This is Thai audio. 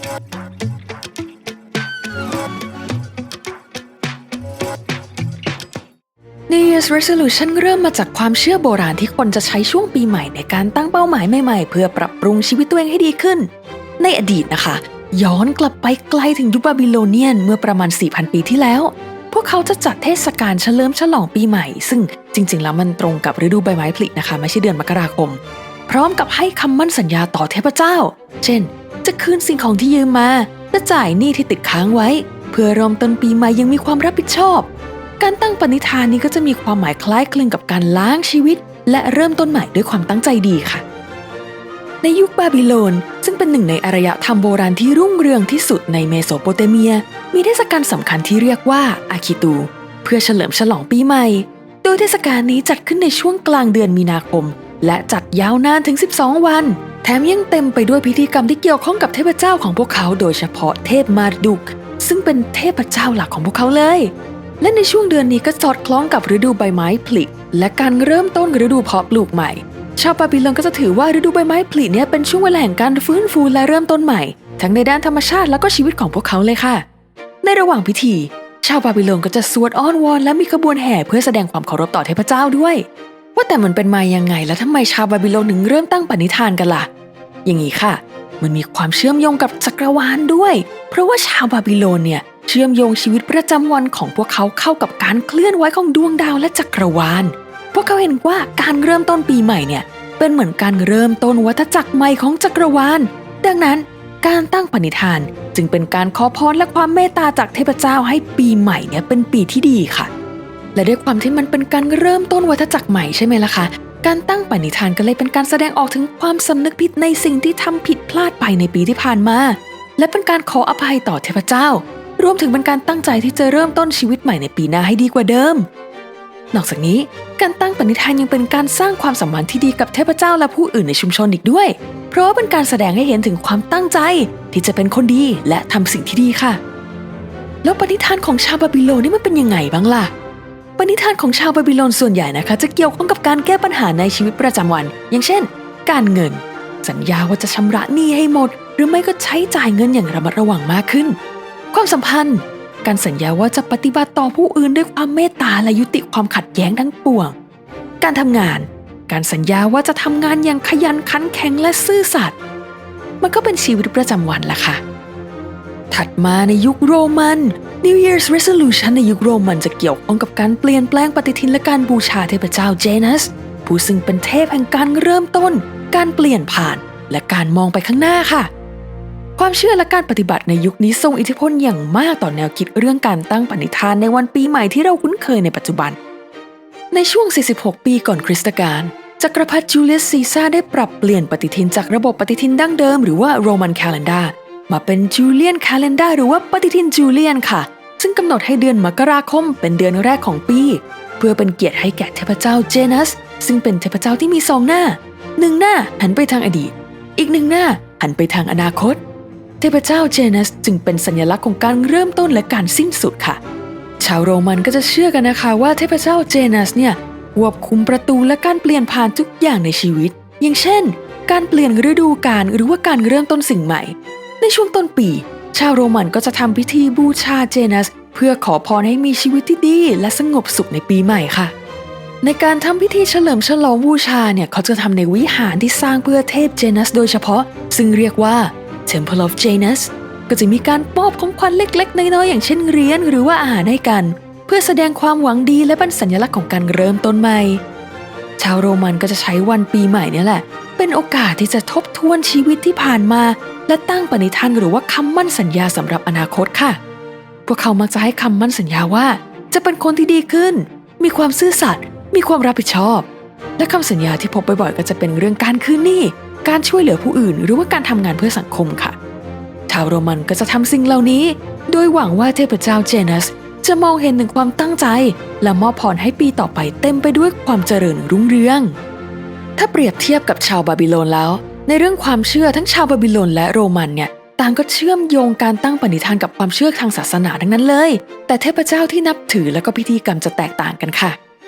New Year's Resolution เริ่มมาจากความเชื่อโบราณที่คนจะใช้ช่วงปีใหม่ในการตั้งเป้าหมายใหม่ๆ เพื่อปรับปรุงชีวิตตัวเองให้ดีขึ้น ในอดีตนะคะ ย้อนกลับไปไกลถึงยุคบาบิโลเนียนเมื่อประมาณ 4,000 ปีที่แล้ว พวกเขาจะจัดเทศกาลเฉลิมฉลองปีใหม่ ซึ่งจริง ๆ แล้วมันตรงกับฤดูใบไม้ผลินะคะ ไม่ใช่เดือนมกราคม พร้อมกับให้คำมั่นสัญญาต่อเทพเจ้า เช่น จะคืนสิ่งของที่ยืมมาและจ่ายหนี้ที่ติดค้างไว้ เพื่อริ่มต้นปีใหม่ยังมีความรับผิดชอบ การตั้งปณิธานนี้ก็จะมีความหมายคล้ายคลึงกับการล้างชีวิต และเริ่มต้นใหม่ด้วยความตั้งใจดีค่ะ ในยุคบาบิโลน ซึ่งเป็นหนึ่งในอารยธรรมโบราณที่รุ่งเรืองที่สุดในเมโสโปเตเมีย มีเทศกาลสำคัญที่เรียกว่าอาคิตู เพื่อเฉลิมฉลองปีใหม่ โดยเทศกาลนี้จัดขึ้นในช่วงกลางเดือนมีนาคม และจัดยาวนานถึง 12 วัน แถมยังเต็มไปด้วยพิธีกรรมที่เกี่ยวข้องกับเทพเจ้าของพวกเขาโดยเฉพาะเทพมารดุก ซึ่งเป็นเทพเจ้าหลักของพวกเขาเลย และในช่วงเดือนนี้ก็สอดคล้องกับฤดูใบไม้ผลิและการเริ่มต้นฤดูเพาะปลูกใหม่ ชาวบาบิโลนก็จะถือว่าฤดูใบไม้ผลิเนี่ยเป็นช่วงเวลาแห่งการฟื้นฟูและเริ่มต้นใหม่ ทั้งในด้านธรรมชาติและก็ชีวิตของพวกเขาเลยค่ะ ในระหว่างพิธี ชาวบาบิโลนก็จะสวดอ้อนวอนและมีขบวนแห่เพื่อแสดงความเคารพต่อเทพเจ้าด้วย ว่าแต่มันเป็นมายังไงและทำไมชาวบาบิโลนถึงเริ่มตั้งปณิธานกันล่ะ อย่างนี้ค่ะ มันมีความเชื่อมโยงกับจักรวาลด้วย เพราะว่าชาวบาบิโลนเนี่ยเชื่อมโยงชีวิตประจำวันของพวกเขาเข้ากับการเคลื่อนไหวของดวงดาวและจักรวาล วกเขาเห็นว่าการเริ่มต้นปีใหม่เนี่ยเป็นเหมือนการเริ่มต้นวัฏจักรใหม่ของจักรวาล ดังนั้นการตั้งปณิธานจึงเป็นการขอพรและความเมตตาจากเทพเจ้าให้ปีใหม่เนี่ยเป็นปีที่ดีค่ะ และด้วยความที่มันเป็นการเริ่มต้นวัฏจักรใหม่ใช่ไหมล่ะคะ การตั้งปณิธานก็เลยเป็นการแสดงออกถึงความสำนึกผิดในสิ่งที่ทำผิดพลาดไปในปีที่ผ่านมา และเป็นการขออภัยต่อเทพเจ้า รวมถึงเป็นการตั้งใจที่จะเริ่มต้นชีวิตใหม่ในปีหน้าให้ดีกว่าเดิม นอกจากนี้การตั้งปณิธานยังเป็นการสร้างความสัมพันธ์ที่ดีกับเทพเจ้าและผู้อื่นในชุมชนอีกด้วย เพราะว่าเป็นการแสดงให้เห็นถึงความตั้งใจ ที่จะเป็นคนดีและทำสิ่งที่ดีค่ะ แล้วปณิธานของชาวบาบิโลนนี่มันเป็นยังไงบ้างล่ะปณิธานของชาวบาบิโลนส่วนใหญ่นะคะ จะเกี่ยวข้องกับการแก้ปัญหาในชีวิตประจำวัน อย่างเช่น การเงิน สัญญาว่าจะชำระหนี้ให้หมด หรือไม่ก็ใช้จ่ายเงินอย่างระมัดระวังมากขึ้น ความสัมพันธ์ การสัญญาว่าจะปฏิบัติต่อผู้อื่นด้วยความเมตตาและยุติความขัดแย้งทั้งปวง การทำงาน การสัญญาว่าจะทำงานอย่างขยันขันแข็งและซื่อสัตย์ มันก็เป็นชีวิตประจำวันแหละค่ะ ถัดมาในยุคโรมัน New Year's Resolution ในยุคโรมันจะเกี่ยวข้องกับการเปลี่ยนแปลงปฏิทินและการบูชาเทพเจ้าเจนัส ผู้ซึ่งเป็นเทพแห่งการเริ่มต้น การเปลี่ยนผ่าน และการมองไปข้างหน้าค่ะ ความเชื่อและการปฏิบัติในยุคนี้ทรงอิทธิพลอย่างมากต่อแนวคิดเรื่องการตั้งปณิธานในวันปีใหม่ที่เราคุ้นเคยในปัจจุบัน ในช่วง 46 ปีก่อนคริสตกาลจักรพรรดิจูเลียสซีซ่าร์ได้ปรับเปลี่ยนปฏิทินจากระบบปฏิทินดั้งเดิมหรือว่าโรมันคาล endar มาเป็นจูเลียนคาล endar หรือว่าปฏิทินจูเลียนค่ะ ซึ่งกำหนดให้เดือนมกราคมเป็นเดือนแรกของปี เพื่อเป็นเกียรติให้แก่เทพเจ้าเจนัส ซึ่งเป็นเทพเจ้าที่มีสองหน้าหนึ่งหน้าหันไปทางอดีต อีกหนึ่งหน้าหันไปทางอนาคต เทพเจ้าเจนัสจึงเป็นสัญลักษณ์ของการเริ่มต้นและการสิ้นสุดค่ะ ชาวโรมันก็จะเชื่อกันนะคะว่าเทพเจ้าเจนัสเนี่ยควบคุมประตูและการเปลี่ยนผ่านทุกอย่างในชีวิต อย่างเช่น การเปลี่ยนฤดูกาลหรือว่าการเริ่มต้นสิ่งใหม่ ในช่วงต้นปี ชาวโรมันก็จะทำพิธีบูชาเจนัส เพื่อขอพรให้มีชีวิตที่ดีและสงบสุขในปีใหม่ค่ะ ในการทำพิธีเฉลิมฉลองบูชาเนี่ยเขาจะทำในวิหารที่สร้างเพื่อเทพเจนัส โดยเฉพาะ ซึ่งเรียกว่า Temple of Janus ก็จะมีการมอบของขวัญเล็กๆ น้อยๆ อย่างเช่นเหรียญหรือว่าอาหารให้กัน เพื่อแสดงความหวังดีและเป็นสัญลักษณ์ของการเริ่มต้นใหม่ ชาวโรมันก็จะใช้วันปีใหม่นี่แหละ เป็นโอกาสที่จะทบทวนชีวิตที่ผ่านมา และตั้งปณิธานหรือว่าคำมั่นสัญญาสำหรับอนาคตค่ะ พวกเขามักจะให้คำมั่นสัญญาว่า จะเป็นคนที่ดีขึ้น มีความซื่อสัตย์มีความรับผิดชอบ และคำสัญญาที่พบบ่อยๆก็จะเป็นเรื่องการคืนหนี้ การช่วยเหลือผู้อื่น หรือว่าการทำงานเพื่อสังคมค่ะ ชาวโรมันก็จะทำสิ่งเหล่านี้ โดยหวังว่าเทพเจ้าเจนัส จะมองเห็นถึงความตั้งใจ และมอบพรให้ปีต่อไปเต็มไปด้วยความเจริญรุ่งเรือง ถ้าเปรียบเทียบกับชาวบาบิโลนแล้ว ในเรื่องความเชื่อทั้งชาวบาบิโลนและโรมันเนี่ยต่างก็เชื่อมโยงการตั้งปณิธานกับความเชื่อทางศาสนาทั้งนั้นเลย แต่เทพเจ้าที่นับถือและก็พิธีกรรมจะแตกต่างกันค่ะ